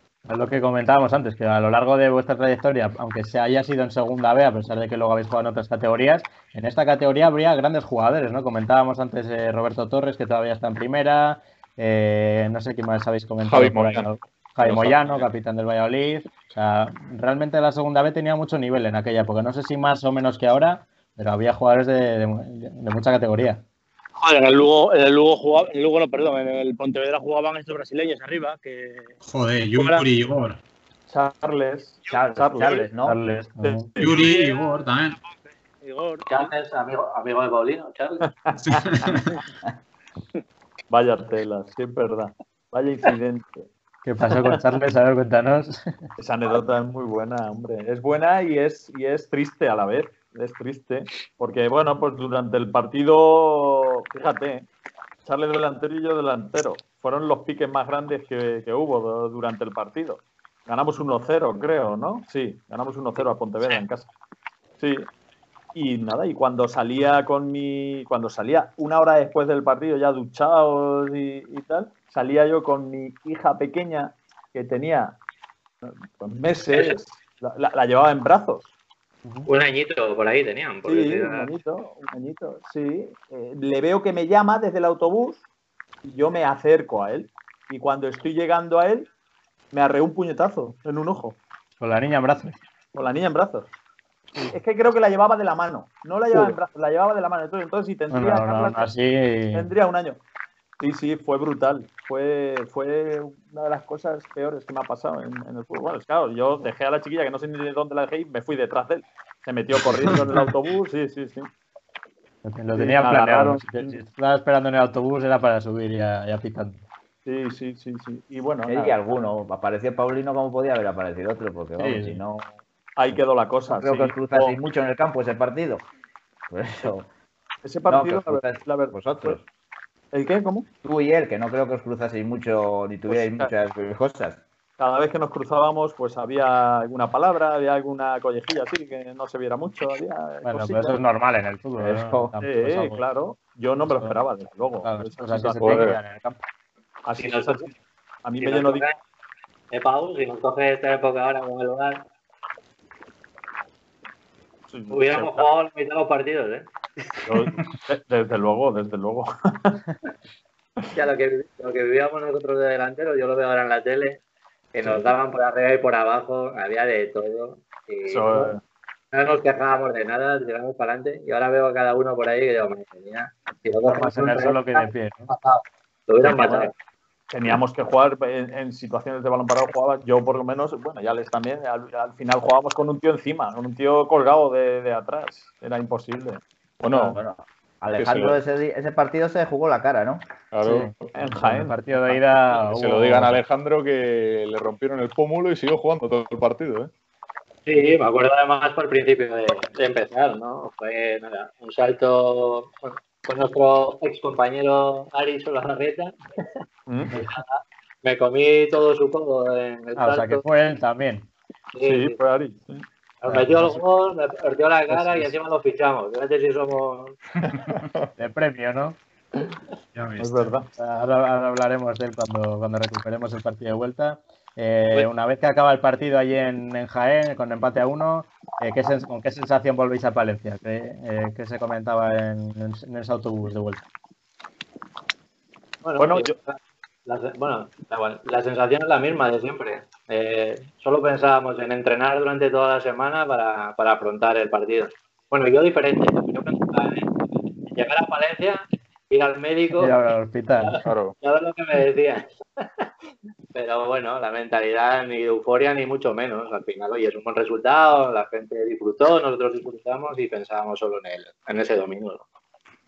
Es lo que comentábamos antes, que a lo largo de vuestra trayectoria, aunque se haya sido en segunda B, a pesar de que luego habéis jugado en otras categorías, en esta categoría habría grandes jugadores, ¿no? Comentábamos antes eh, Roberto Torres, que todavía está en primera, eh, no sé quién más habéis comentado. Javi por ahí, Moyano. ¿no? Javi Moyano, capitán del Valladolid. O sea, realmente la segunda B tenía mucho nivel en aquella época. No sé si más o menos que ahora, pero había jugadores de, de- de mucha categoría. Joder, en el Lugo, en el Lugo jugaba, en el Lugo no, perdón, en el Pontevedra jugaban estos brasileños arriba, que Joder, Yuri, Igor. Charles. Charles, Charles. Charles, ¿no? Charles. Yuri, Igor también. Igor, Charles, amigo, amigo de Paulino, Charles. Vaya tela, sí es verdad. Vaya incidente. ¿Qué pasó con Charles? A ver, cuéntanos. Esa anécdota es muy buena, hombre. Es buena y es, y es triste a la vez. Es triste. Porque, bueno, pues durante el partido, fíjate, Charles delantero y yo delantero. Fueron los piques más grandes que, que hubo durante el partido. Ganamos 1-0, creo, ¿no? Sí, ganamos 1-0 a Pontevedra en casa. Sí. Y nada, y cuando salía con mi. Cuando salía una hora después del partido, ya duchados y, y tal, salía yo con mi hija pequeña que tenía pues, meses, la, la- la llevaba en brazos. Un añito por ahí tenían. Por Sí, decir, un añito, un añito, sí. Eh, le veo que me llama desde el autobús y yo me acerco a él. Y cuando estoy llegando a él, me arreó un puñetazo en un ojo, Con la niña en brazos. con la niña en brazos. Es que creo que la llevaba de la mano, no la llevaba en brazos, la llevaba de la mano. Entonces, entonces si tendría, no, no, Carla, no, así. tendría un año. Sí, sí, fue brutal. Fue, fue una de las cosas peores que me ha pasado en, en el fútbol. Bueno, es claro, yo dejé a la chiquilla que no sé ni de dónde la dejé y me fui detrás de él. Se metió corriendo en el autobús, sí, sí, sí. Lo Sí, tenía me planeado. Si si estaba esperando en el autobús era para subir ya picando. Sí, sí, sí, sí. Y bueno, y alguno. Apareció Paulino como podía haber aparecido otro, porque vamos, Sí, si sí. no. Ahí quedó la cosa. Creo sí. que os cruzasteis Oh, mucho en el campo ese partido. Por eso. Ese No, partido, os la, la ver- vosotros. ¿El qué? ¿Cómo? Tú y él, que no creo que os cruzaseis mucho ni tuvierais Pues, muchas cosas. Cada vez que nos cruzábamos, pues había alguna palabra, había alguna collejilla así que no se viera mucho. Había Bueno, cositas. pero eso es normal en el fútbol. ¿no? Eso. Tampoco Sí, es algo- claro. Yo no me lo esperaba, desde luego. claro, así Si es, nos así. A mí Si me llenó de... Eh, Pau, si nos coge esta época ahora con el lugar, Sí, hubiéramos jugado la mitad de los partidos, ¿eh? yo- desde luego, desde luego. Ya lo que, lo que vivíamos nosotros de delanteros, yo lo veo ahora en la tele, que nos daban por arriba y por abajo, había de todo. Y Eso, eh, no nos quejábamos de nada, tiramos para adelante. Y ahora veo a cada uno por ahí que digo, madre mía, si el solo que de reloj, pie. ¿no? lo hubieran matado. Teníamos que jugar en, en situaciones de balón parado. Jugaba yo, por lo menos, bueno, ya les también. Al, al final jugábamos con un tío encima, con un tío colgado de, de atrás. Era imposible. Bueno, Bueno, Alejandro ese, ese partido se jugó la cara, ¿no? claro. En En el Jaén. partido de ida. Que se hubo- lo digan a Alejandro que le rompieron el pómulo y siguió jugando todo el partido, ¿eh? Sí, me acuerdo además por el principio de, de empezar, ¿no? Fue nada, un salto con nuestro ex compañero Ari Solagarrieta. ¿Mm? Me comí todo su codo en el Ah, o sea que fue él también. Sí, Sí, sí. fue Ari. sí. Nos metió el gol, me perdió la cara y encima lo fichamos. Fíjate si somos. De premio, ¿no? Ya ves. Es verdad. Ahora, ahora hablaremos de él cuando, cuando recuperemos el partido de vuelta. Eh, Bueno. una vez que acaba el partido allí en, en Jaén, con empate a uno, eh, ¿qué sens- ¿con qué sensación volvéis a Palencia? ¿Qué, eh, qué se comentaba en, en- ese autobús de vuelta? Bueno, Bueno, yo- la, bueno, da igual, la sensación es la misma de siempre. Eh, solo pensábamos en entrenar durante toda la semana para, para afrontar el partido. Bueno, yo diferente. Yo pensaba en llegar a Palencia, ir al médico, Ir al hospital. Claro. ya ves lo que me decías. Pero bueno, la mentalidad ni de euforia ni mucho menos. Al final, oye, es un buen resultado, la gente disfrutó, nosotros disfrutamos y pensábamos solo en, el, en ese domingo.